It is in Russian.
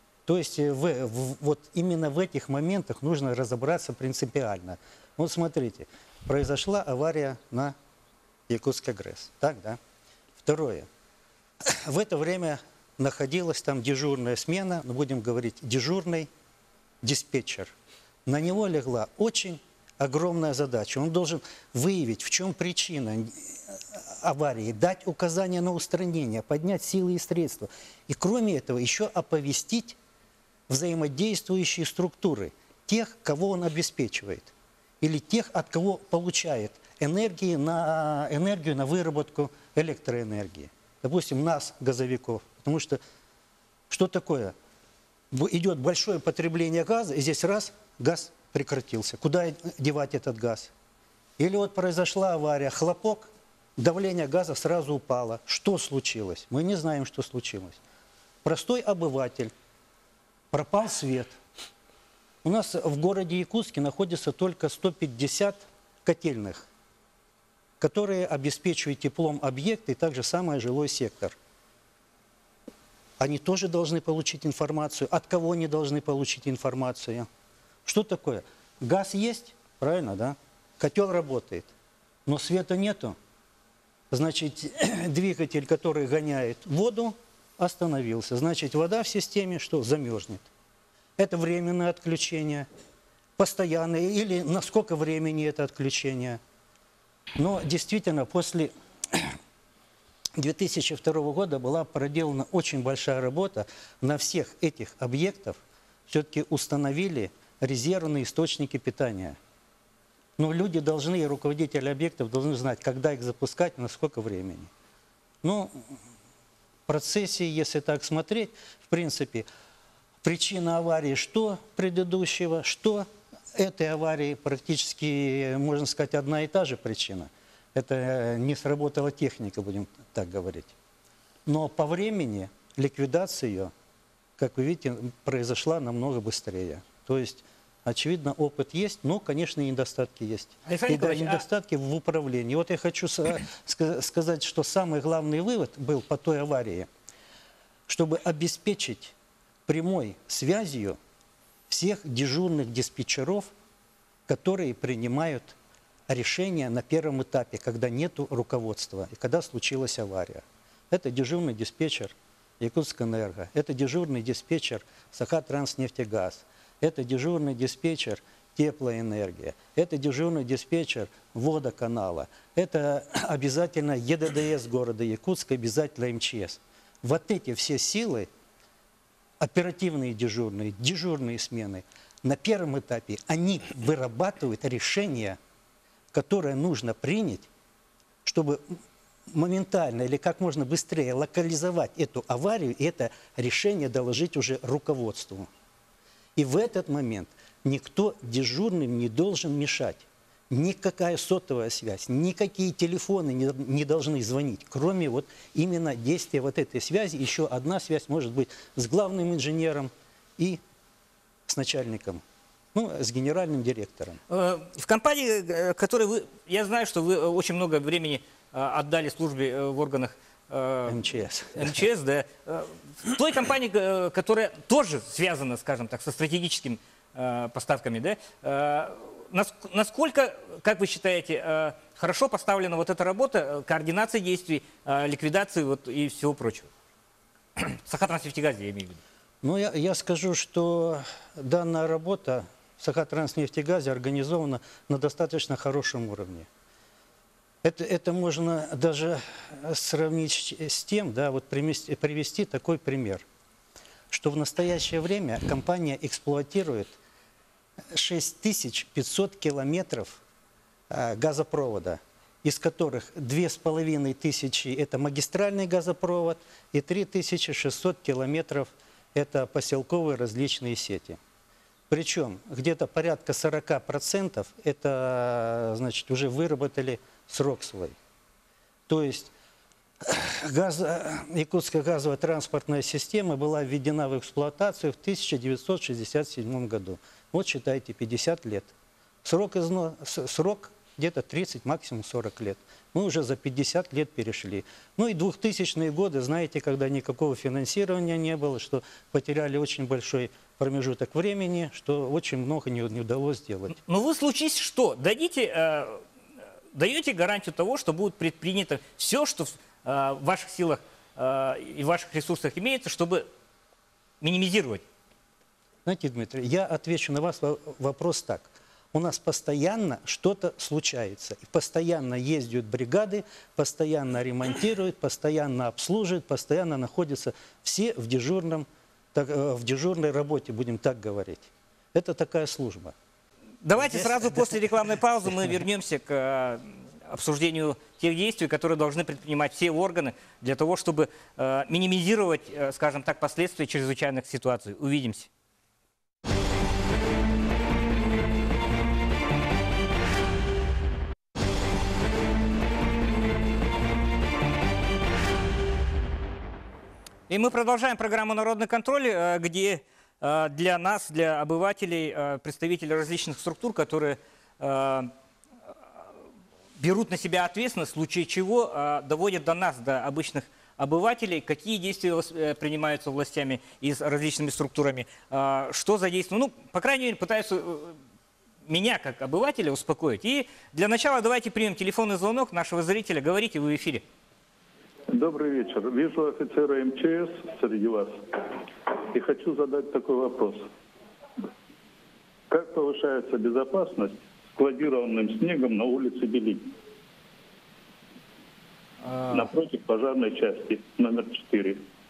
То есть э, в- в- вот именно в этих моментах нужно разобраться принципиально. Вот смотрите, произошла авария на Якутской ГРЭС. Так, да? Второе. В это время находилась там дежурная смена, ну, будем говорить, дежурный диспетчер. На него легла очень огромная задача. Он должен выявить, в чем причина аварии, дать указания на устранение, поднять силы и средства. И кроме этого еще оповестить взаимодействующие структуры, тех, кого он обеспечивает, или тех, от кого получает энергии на, энергию на выработку электроэнергии. Допустим, нас, газовиков. Потому что что такое? Идет большое потребление газа, и здесь раз, газ прекратился. Куда девать этот газ? Или вот произошла авария, хлопок, давление газа сразу упало. Что случилось? Мы не знаем, что случилось. Простой обыватель, пропал свет. У нас в городе Якутске находится только 150 котельных, которые обеспечивают теплом объекты и также самый жилой сектор. Они тоже должны получить информацию. От кого они должны получить информацию? Что такое? Газ есть, правильно, да? Котел работает, но света нету. Значит, двигатель, который гоняет воду, остановился. Значит, вода в системе что? Замерзнет. Это временное отключение, постоянное, или на сколько времени это отключение. Но действительно, после 2002 года была проделана очень большая работа. На всех этих объектах все-таки установили резервные источники питания. Но люди должны, и руководители объектов должны знать, когда их запускать, на сколько времени. Ну, в процессе, если так смотреть, в принципе, причина аварии что предыдущего, что этой аварии практически, можно сказать, одна и та же причина. Это не сработала техника, будем так говорить. Но по времени ликвидация ее, как вы видите, произошла намного быстрее. То есть, очевидно, опыт есть, но, конечно, и недостатки есть. Александр и да, а- недостатки в управлении. Вот я хочу сказать, что самый главный вывод был по той аварии, чтобы обеспечить прямой связью всех дежурных диспетчеров, которые принимают решения на первом этапе, когда нет руководства и когда случилась авария. Это дежурный диспетчер Якутскэнерго, это дежурный диспетчер Сахатранснефтегаз, это дежурный диспетчер Теплоэнергия, это дежурный диспетчер водоканала, это обязательно ЕДДС города Якутска, обязательно МЧС. Вот эти все силы оперативные дежурные, дежурные смены, на первом этапе они вырабатывают решение, которое нужно принять, чтобы моментально или как можно быстрее локализовать эту аварию и это решение доложить уже руководству. И в этот момент никто дежурным не должен мешать. Никакая сотовая связь, никакие телефоны не, не должны звонить, кроме вот именно действия вот этой связи. Еще одна связь может быть с главным инженером и с начальником, ну, с генеральным директором. Э, В компании, э, которой вы, я знаю, что вы э, очень много времени отдали службе в органах МЧС. МЧС, да. В той компании, которая тоже связана, скажем так, со стратегическими э, поставками, да, насколько, как вы считаете, э, хорошо поставлена вот эта работа, э, координация действий, э, ликвидации вот и всего прочего? Сахатранснефтегазе, я имею в виду. Ну, я, я скажу, что данная работа в Сахатранснефтегазе организована на достаточно хорошем уровне. Это, это можно даже сравнить с- тем, да, вот примести- привести такой пример, что в настоящее время компания эксплуатирует 6500 километров а, газопровода, из которых 2500 – это магистральный газопровод и 3600 километров – это поселковые различные сети. Причем где-то порядка 40% это, значит, уже выработали срок свой. То есть газ, Якутская газовая транспортная система была введена в эксплуатацию в 1967 году. Вот считайте, 50 лет. Срок, изно- срок где-то 30, максимум 40 лет. Мы уже за 50 лет перешли. Ну и 2000-е годы, знаете, когда никакого финансирования не было, что потеряли очень большой промежуток времени, что очень много не, не удалось сделать. Но вы случись что, дадите, э, даете гарантию того, что будет предпринято все, что в э, ваших силах э, и ваших ресурсах имеется, чтобы минимизировать? Знаете, Дмитрий, я отвечу на вас во- вопрос так. У нас постоянно что-то случается. И постоянно ездят бригады, постоянно ремонтируют, постоянно обслуживают, постоянно находятся все в, дежурном, так, э, в дежурной работе, будем так говорить. Это такая служба. Давайте сразу после рекламной паузы мы вернемся к э, обсуждению тех действий, которые должны предпринимать все органы для того, чтобы э, минимизировать, скажем так, последствия чрезвычайных ситуаций. Увидимся. И мы продолжаем программу «Народный контроль», э, где э, для нас, для обывателей, э, представителей различных структур, которые берут на себя ответственность, в случае чего доводят до нас, до обычных обывателей, какие действия принимаются властями и с различными структурами, что за действия. Ну, по крайней мере, пытаются меня, как обывателя, успокоить. И для начала давайте примем телефонный звонок нашего зрителя. Говорите, вы в эфире. Добрый вечер. Вижу офицера МЧС среди вас и хочу задать такой вопрос. Как повышается безопасность складированным снегом на улице Белинь? напротив пожарной части номер 4.